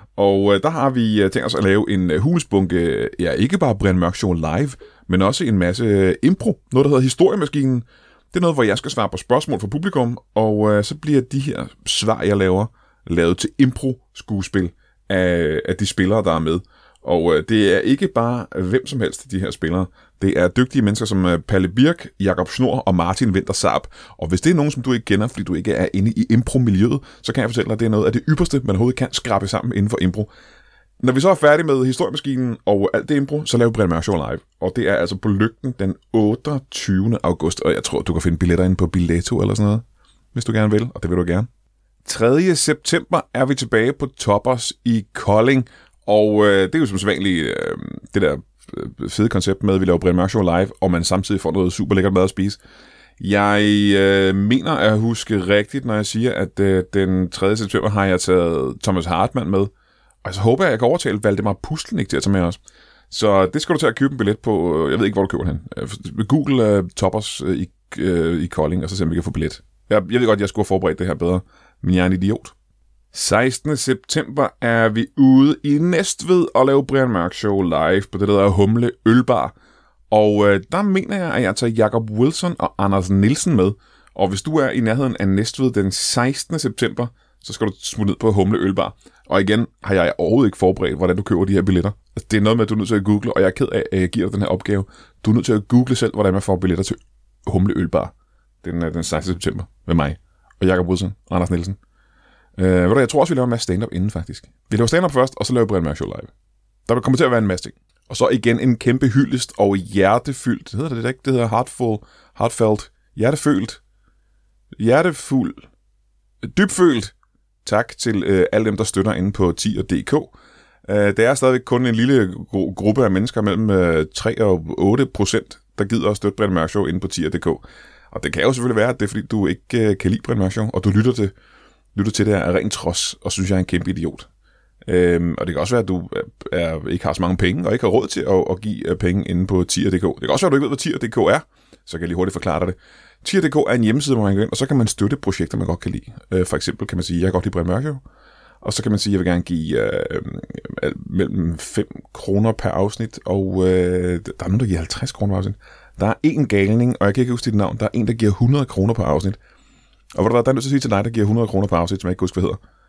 Og øh, der har vi øh, tænkt os at lave en øh, hulsbunke, øh, ja, ikke bare Brian Mørk Show live, men også en masse øh, impro, noget der hedder Historiemaskinen. Det er noget, hvor jeg skal svare på spørgsmål fra publikum, og øh, så bliver de her svar, jeg laver, lavet til impro-skuespil af, af de spillere, der er med. Og øh, det er ikke bare hvem som helst, de her spillere. Det er dygtige mennesker som øh, Palle Birk, Jakob Snor og Martin Winter Saab. Og hvis det er nogen, som du ikke kender, fordi du ikke er inde i impro-miljøet, så kan jeg fortælle dig, at det er noget af det ypperste, man overhovedet kan skrabe sammen inden for impro. Når vi så er færdige med historiemaskinen og alt det impro, så laver vi Brian Mørk Show live. Og det er altså på lygten den 28. august, og jeg tror, du kan finde billetter inde på Billetto eller sådan noget, hvis du gerne vil, og det vil du gerne. 3. september er vi tilbage på Toppers i Kolding, og øh, det er jo som sædvanligt øh, det der øh, fede koncept med, at vi laver Brian Mørk Show live, og man samtidig får noget super lækkert mad at spise. Jeg øh, mener at huske rigtigt, når jeg siger, at øh, den 3. september har jeg taget Thomas Hartmann med, og så håber jeg, at jeg kan overtale Valdemar Puslenik til at tage med os. Så det skal du til at købe en billet på, øh, jeg ved ikke, hvor du køber den. Øh, Google øh, Toppers øh, i, øh, i Kolding, og så se, om vi kan få billet. Jeg, jeg ved godt, jeg skulle have forberedt det her bedre, men jeg er en idiot. 16. september er vi ude i Næstved og lave Brian Mørk Show live på det, der hedder Humle Ølbar. Og øh, der mener jeg, at jeg tager Jakob Wilson og Anders Nielsen med. Og hvis du er i nærheden af Næstved den 16. september, så skal du smutte ned på Humle Ølbar. Og igen har jeg overhovedet ikke forberedt, hvordan du køber de her billetter. Altså, Det er noget med, at du er nødt til at google, og jeg er ked af, at jeg giver dig den her opgave. Du er nødt til at google selv, hvordan man får billetter til Humle Ølbar. Den, øh, den 16. september med mig og Jakob Wilson og Anders Nielsen. Øh, ved du, hvad, jeg tror også, vi laver en masse stand-up inden, faktisk. Vi laver stand-up først, og så laver vi Brian Mørk Show live. Der kommer til at være en masse ting. Og så igen en kæmpe hyldest og hjertefyldt. Hedder det det ikke? Det hedder heartful, heartfelt, hjertefølt, hjertefuld, dybfølt. Tak til øh, alle dem, der støtter inde på 10.dk. Øh, det er stadigvæk kun en lille gru- gruppe af mennesker mellem øh, 3 og 8 procent, der gider at støtte Brian Mørk Show inde på 10.dk. Og det kan jo selvfølgelig være, at det er, fordi du ikke øh, kan lide Brian Mørk Show, og du lytter til, lytter til det her af ren trods, og synes, jeg er en kæmpe idiot. Øhm, og det kan også være, at du er, er, ikke har så mange penge, og ikke har råd til at, at give øh, penge inde på tier.dk. Det kan også være, at du ikke ved, hvad tier.dk er. Så kan jeg lige hurtigt forklare dig det. Tier.dk er en hjemmeside, hvor man kan gå ind, og så kan man støtte projekter, man godt kan lide. Øh, for eksempel kan man sige, jeg kan godt lide Brian Mørk Show. Og så kan man sige, at jeg vil gerne give øh, øh, mellem 5 kroner per afsnit, og øh, der er nogen, der giver 50 kroner per afsnit. Der er en galning, og jeg kan ikke huske dit navn, der er en, der giver 100 kroner per afsnit. Og hvad der, er, der er nødt til at sige til dig, der giver 100 kroner per afsnit, som jeg ikke kan huske, hvad hedder.